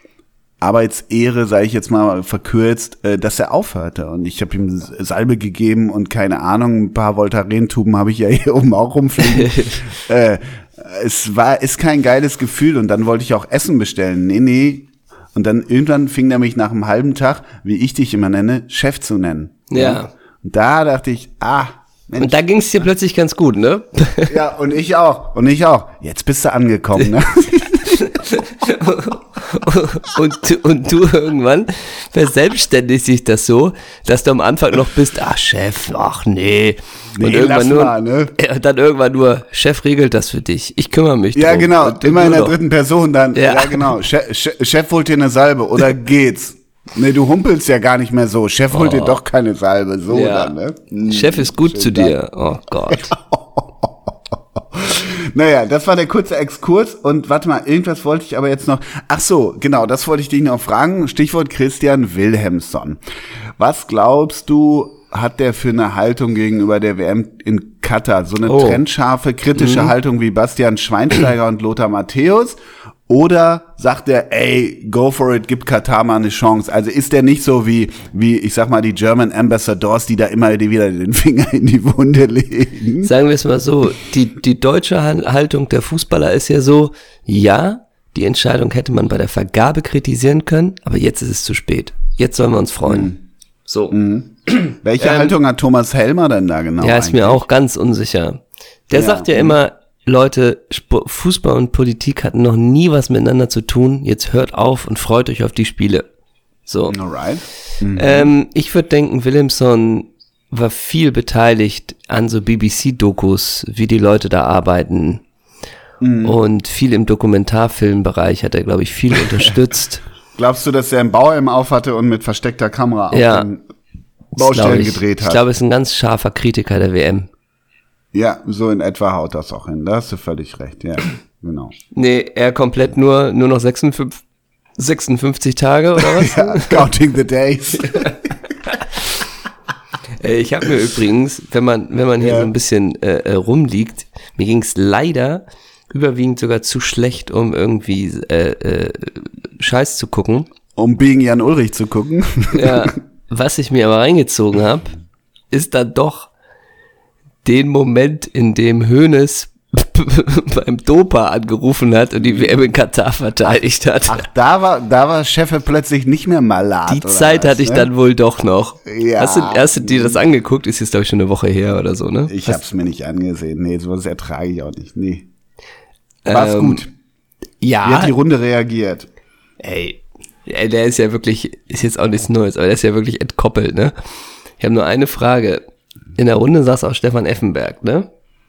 Arbeitsehre, sage ich jetzt mal verkürzt, äh, dass er aufhörte. Und ich habe ihm Salbe gegeben und keine Ahnung, ein paar Voltarentuben habe ich ja hier oben auch rumfliegen. äh, es war, ist kein geiles Gefühl. Und dann wollte ich auch Essen bestellen. Nee, nee. Und dann irgendwann fing er mich nach einem halben Tag, wie ich dich immer nenne, Chef zu nennen. Ja. Und da dachte ich, ah, Mensch. Und da ging es dir plötzlich ganz gut, ne? ja, und ich auch. Und ich auch. Jetzt bist du angekommen, ne? und, du- und du irgendwann verselbstständigt sich das so, dass du am Anfang noch bist, ach Chef, ach nee. Nee, und irgendwann nur, mal, ne? Ja, und dann irgendwann nur, Chef regelt das für dich. Ich kümmere mich Ja, drum. genau. Und Immer in der noch. dritten Person dann. Ja. Ja, genau. Chef, Chef, holt dir eine Salbe oder geht's? Nee, du humpelst ja gar nicht mehr so. Chef holt dir doch keine Salbe. So Oh. Ja. dann, ne? Hm, Chef ist gut schön zu Dank. dir. Oh Gott. Naja, das war der kurze Exkurs. Und warte mal, irgendwas wollte ich aber jetzt noch. Ach so, genau, das wollte ich dich noch fragen. Stichwort Christian Wilhelmsson. Was glaubst du, hat der für eine Haltung gegenüber der WM in Katar? So eine Oh. trennscharfe, kritische Haltung wie Bastian Schweinsteiger und Lothar Matthäus? Oder sagt er, ey, go for it, gib Katar mal eine Chance? Also ist der nicht so wie, wie, ich sag mal, die German Ambassadors, die da immer wieder den Finger in die Wunde legen? Sagen wir es mal so, die, die deutsche Hal- Haltung der Fußballer ist ja so, ja, Die Entscheidung hätte man bei der Vergabe kritisieren können, aber jetzt ist es zu spät. Jetzt sollen wir uns freuen. So. Welche Haltung hat Thomas Helmer denn da genau? Ja, ist mir eigentlich? auch ganz unsicher. Der Ja. sagt ja immer, Leute, Sp- Fußball und Politik hatten noch nie was miteinander zu tun. Jetzt hört auf und freut euch auf die Spiele. So. Alright. Ähm, ich würde denken, Williamson war viel beteiligt an so BBC-Dokus, wie die Leute da arbeiten. Und viel im Dokumentarfilmbereich hat er, glaube ich, viel unterstützt. Glaubst du, dass er einen Bauhelm auf hatte und mit versteckter Kamera auf Ja. den Baustellen gedreht hat? Ich glaube, er ist ein ganz scharfer Kritiker der WM. Ja, so in etwa haut das auch hin. Da hast du völlig recht. Ja, genau. Nee, er komplett nur, nur noch 56, 56 Tage oder was? Ja, counting the days. Äh, Ich habe mir übrigens, wenn man, wenn man hier Ja. so ein bisschen äh, äh, rumliegt, mir ging es leider überwiegend sogar zu schlecht, um irgendwie äh, äh, Scheiß zu gucken. um Being Jan Ulrich zu gucken. Ja, was ich mir aber reingezogen habe, ist dann doch den Moment, in dem Hoeneß beim Dopa angerufen hat und die WM in Katar verteidigt hat. Ach, da war, da war Cheffe plötzlich nicht mehr malat. die Zeit was, hatte ich ne? dann wohl doch noch. Ja. Hast, du, hast du dir das angeguckt? Ist jetzt, glaube ich, schon eine Woche her oder so, ne? Ich hab's mir nicht angesehen. Nee, sowas ertrage ich auch nicht. Nee. War's Ähm, gut. Wie hat Ja, die Runde reagiert? ey, ey, der ist ja wirklich, ist jetzt auch nichts Neues, aber der ist ja wirklich entkoppelt, ne? Ich habe nur eine Frage. In der Runde saß auch Stefan Effenberg, ne?